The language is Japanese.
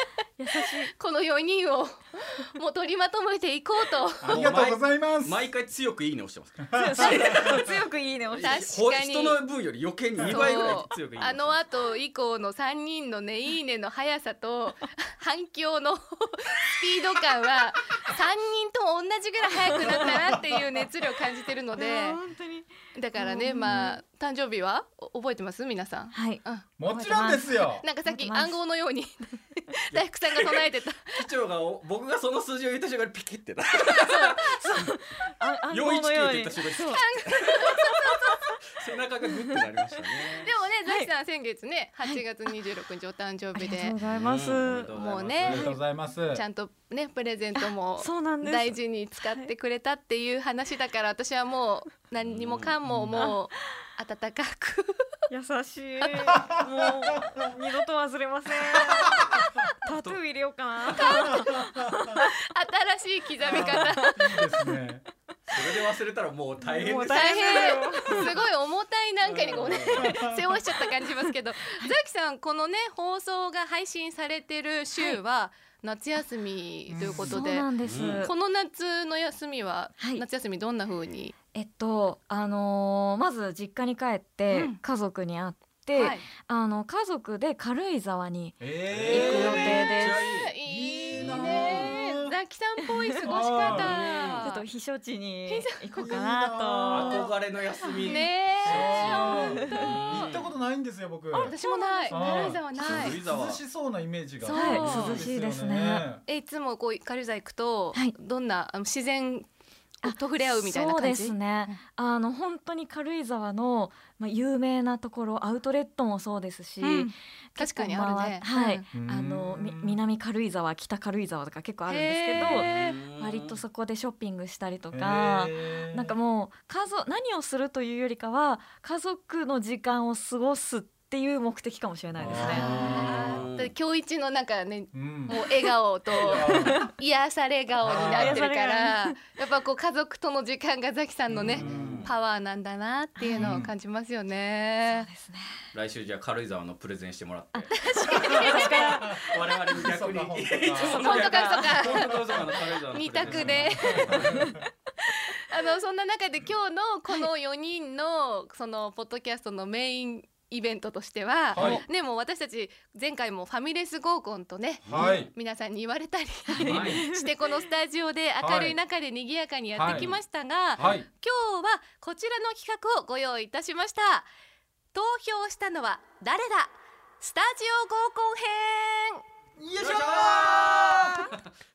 優しいこの4人をもう取りまとめていこうと。ありがとうございます。毎回強くいいね押してます。強くいいね押し確かてにほ人の分より余計に2倍ぐらい強く言いますあの後以降の3人のね「いいね」の速さと反響の スピード感は3人とも同じぐらい速くなったなっていう熱量を感じてるのいやで本当にだからねうんまあ誕生日はお覚えてます皆さん。はいうんもちろんですよ。なんかさっ覚えてきます暗号のように 大福さんが唱え てた機長がお僕がその数字を言った瞬間にピキってなあ暗号419のよっうて言っにた瞬間にピキって背中がグッてなりましたねでもねザキさん先月ね8月26日お誕生あり日でがとうございますうんもうあねりがとうございます。ちゃんとねプレゼントもそうなんです大事に使ってくれたっていう話だから私はもう何にもかんももう温かく優し いもう二度と忘れませんタトゥー入れようかな新しい刻み方 いいですね。それで忘れたらもう大変もうです大大変変だよすごい重たいなんかにこうね背負いしちゃった感じしますけどザキさんこのね放送が配信されてる週は夏休みということで、んですうんこの夏の休みは、はい夏休みどんな風に、えっとあのーまず実家に帰ってうん家族に会って、はいあの家族で軽井沢にえ行く予定ですいいいいなねザキさんっぽい過ごし方ちょっと避暑地 に行こうかなと。憧れの休みねえそう行本ったことないんですよ僕。当私もないそうなん軽井です沢ない軽井沢涼しそうなイメージが。そうはい涼しいですねえいつもこう軽井沢行くと、はいどんなあの自然触れ合うみたいな感じそうですね。あの本当に軽井沢のまあ有名なところアウトレットもそうですし、うん確かにあるね、結構回っはいうんあのみうん南軽井沢北軽井沢とか結構あるんですけへど、割とそこでショッピングしたりとへか。ーなんかもう家族何をするというよりかは家族の時間を過ごすっていう目的かもしれないですね。あだって今日一のなんかねうんもう笑顔と癒され顔になってるからやっぱこう家族との時間がザキさんのねうんパワーなんだなっていうのを感じますよそうね。ですね。来週じゃあ軽井沢のプレゼンしてもらって確かに我々に逆に本本当か嘘か当か本当か嘘かの軽井沢のプレゼン二択であのそんな中で今日のこの4人のそのポッドキャストのメインイベントとしては、はいねもう私たち前回もファミレス合コンとねはい皆さんに言われたりはいしてこのスタジオで明るい中で賑やかにやってきましたが、はい今日はこちらの企画をご用意いたしました投票したのは誰だスタジオ合コン編よいしょー